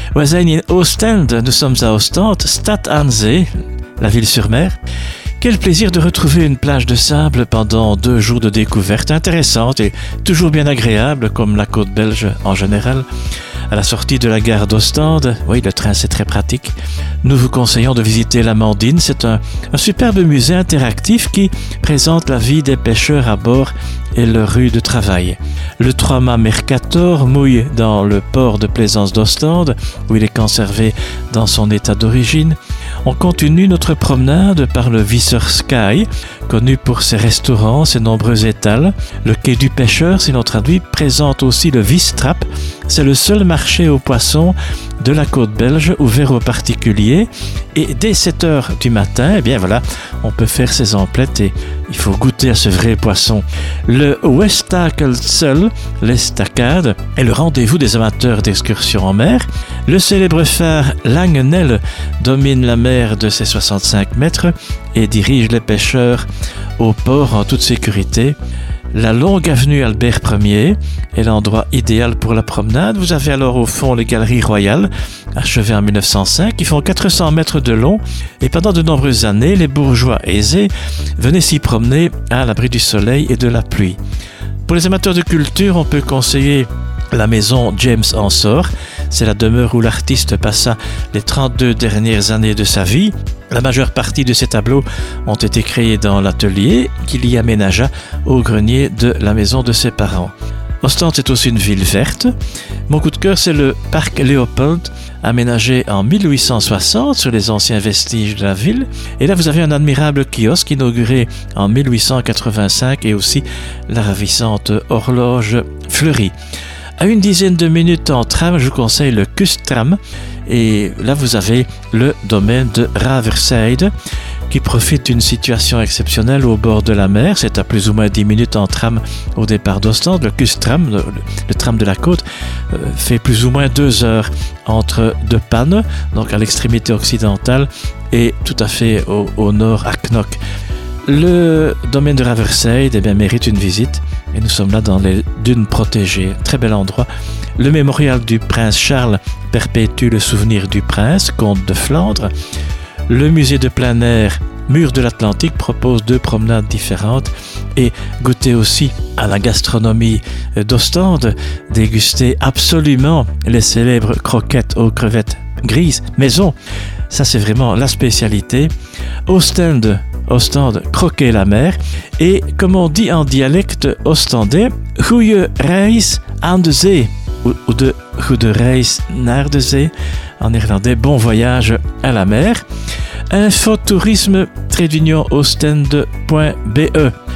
We zijn in Oostende, nous sommes à Ostende, Stad aan la ville sur mer. Quel plaisir de retrouver une plage de sable pendant deux jours de découverte intéressante et toujours bien agréable comme la côte belge en général. À la sortie de la gare d'Ostende, oui, le train c'est très pratique. Nous vous conseillons de visiter l'Amandine. C'est un, superbe musée interactif qui présente la vie des pêcheurs à bord et leur rue de travail. Le 3 mâts Mercator mouille dans le port de plaisance d'Ostende, où il est conservé dans son état d'origine. On continue notre promenade par le Visser Sky, connu pour ses restaurants, ses nombreux étals. Le quai du pêcheur, si l'on traduit, présente aussi le Vistrap. C'est le seul marché aux poissons de la côte belge ouvert aux particuliers. Et dès 7 heures du matin, eh bien voilà, on peut faire ses emplettes et il faut goûter à ce vrai poisson. Le Westakel l'estacade, est le rendez-vous des amateurs d'excursions en mer. Le célèbre phare Langenel domine la mer de ses 65 mètres et dirige les pêcheurs au port en toute sécurité. La longue avenue Albert Ier est l'endroit idéal pour la promenade. Vous avez alors au fond les galeries royales, achevées en 1905, qui font 400 mètres de long. Et pendant de nombreuses années, les bourgeois aisés venaient s'y promener à l'abri du soleil et de la pluie. Pour les amateurs de culture, on peut conseiller la maison James Ensor. C'est la demeure où l'artiste passa les 32 dernières années de sa vie. La majeure partie de ces tableaux ont été créés dans l'atelier qu'il y aménagea au grenier de la maison de ses parents. Ostende est aussi une ville verte. Mon coup de cœur, c'est le parc Léopold, aménagé en 1860 sur les anciens vestiges de la ville. Et là, vous avez un admirable kiosque inauguré en 1885 et aussi la ravissante horloge fleurie. À une dizaine de minutes en tram, je vous conseille le Kustram. Et là, vous avez le domaine de Raverside qui profite d'une situation exceptionnelle au bord de la mer. C'est à plus ou moins 10 minutes en tram au départ d'Ostende. Le Kustram, le, le, tram de la côte, euh, fait plus ou moins deux heures entre deux pannes, donc à l'extrémité occidentale, et tout à fait au, nord à Knock. Le domaine de Raverside eh bien, mérite une visite et nous sommes là dans les dunes protégées. Très bel endroit. Le mémorial du prince Charles perpétue le souvenir du prince, comte de Flandre. Le musée de plein air Mur de l'Atlantique propose deux promenades différentes et goûter aussi à la gastronomie d'Ostende, déguster absolument les célèbres croquettes aux crevettes grises maison. Ça, c'est vraiment la spécialité. Ostende Ostende, croquer la mer. Et comme on dit en dialecte ostendais, goeie reis aan de zee. Ou, de goede reis naar de zee. En néerlandais, bon voyage à la mer. Infotourisme ostende.be.